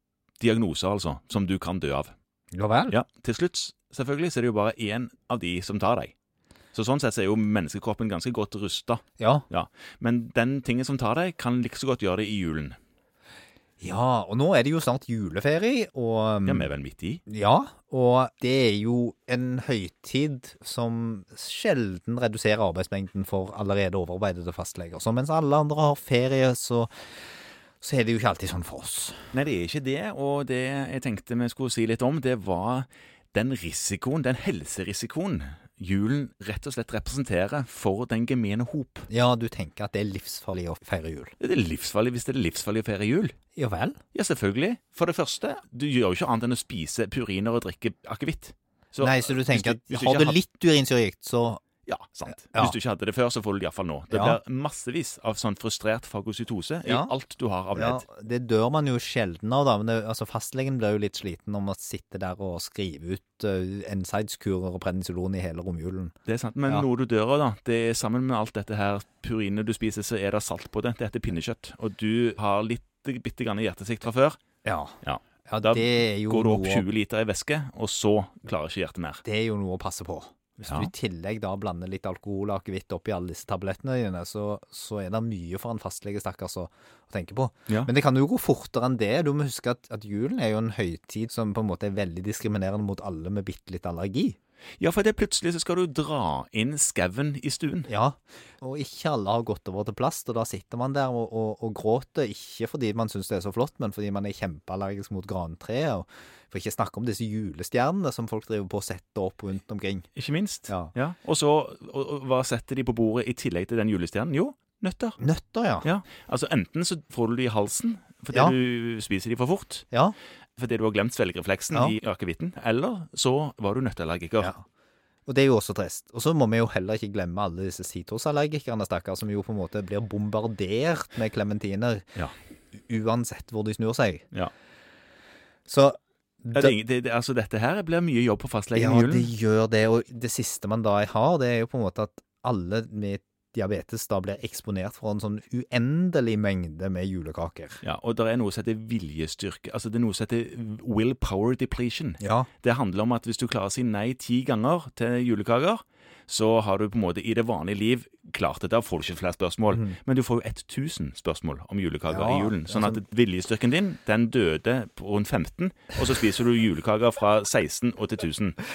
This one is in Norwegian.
diagnoser altså, som du kan dø av. Ja vel. Ja, Til slutt, selvfølgelig, så er det jo bare én av de som tar deg. Så Sånn sett så er jo menneskekroppen ganske godt rusta. Ja. Ja. Men den tingen som tar deg, kan like så godt gjøre det i julen. ja, og nå er det jo snart juleferie, og mm, Ja, vi er vel midt i. Ja, og det er jo en høytid som sjelden reduserer arbeidsmengden for allerede overarbeidede fastleger. Så mens alle andre har ferie, så, så er det jo ikke alltid sånn for oss. Nei, det er ikke det. Og det jeg tenkte vi skulle si litt om, det var den risikoen, den helserisikoen, julen rett og slett representerer for den gemene hop. Ja, du tenker at det er livsfarlig å feire jul. Det er livsfarlig hvis det er livsfarlig å feire jul. Ja vel? Ja, selvfølgelig. For det første, du gjør jo ikke annet enn å spise puriner og drikke akevitt. Så- Nei, så du tenker hvis hvis at har ikke du hadde- litt urinsurgikt, så Ja, sant. Ja. Hvis du ikke hadde det før, så får du det iallfall nå. Det Ja. blir massevis av sånn frustrert fagocytose i Ja. alt du har av ja, ledd. Det dør man jo sjelden av, da. Men det, altså, fastlegen blir jo litt sliten om å sitte der og skrive ut uh, NSIDES-kurer og prednisolon i hele romjulen. Det er sant. Men Ja. noe du dør av, da, det er sammen med alt dette her purinet du spiser, så er det salt på det. Det heter pinnekjøtt. Og du har litt bitte grann hjertesikt fra før. Ja. Ja. ja Da det er jo Går du opp noe- 20 liter i væske, og så klarer ikke hjertet mer. Det er jo noe å passe på. Hvis Ja. du i tillegg da blander litt alkohol og akevitt oppi alle disse tablettene dine, så, så er det mye for en fastlege, stakkars, å, å tenke på. Ja. Men det kan jo gå fortere enn det. Du må huske at, at julen er jo en høytid som på en måte er veldig diskriminerende mot alle med bitte litt allergi. Ja, for det er plutselig så skal du dra inn skauen i stuen. Ja, og ikke alle har gått over til plast, og da sitter man der og, og, og gråter, ikke fordi man syns det er så flott, men fordi man er kjempeallergisk mot grantreet. og For ikke snakke om disse julestjernene som folk driver på å sette opp rundt omkring. Ikke minst. Ja. Og så, og, og, hva setter de på bordet i tillegg til den julestjernen? Jo, nøtter. Nøtter, ja. Ja, altså Enten så får du de i halsen fordi Ja. du spiser de for fort, Ja. fordi du har glemt svelgerefleksen Ja. i akevitten, eller så var du nøtteallergiker. Ja. Og det er jo også trist. Og så må vi jo heller ikke glemme alle disse sitrusallergikerne, stakkar, som jo på en måte blir bombardert med klementiner Ja. uansett hvor de snur seg. Ja. Så Ja, Det, er ingen- det, det, altså Dette her blir mye jobb på fastlegen i ja, julen. det gjør det. Og det siste man da har, det er jo på en måte at alle med diabetes da blir eksponert for en sånn uendelig mengde med julekaker. Ja, og det er noe som heter viljestyrke. Altså Det er noe som heter willpower depletion. Ja. Det handler om at hvis du klarer å si nei ti ganger til julekaker, så har du på en måte i det vanlige liv klart det. Da får du ikke flere spørsmål. Men du får jo 1000 spørsmål om julekaker Mhm. Ja, i julen. Sånn at altså- viljestyrken din, den døde på rundt 15, og så spiser du julekaker fra 16 og til 1000.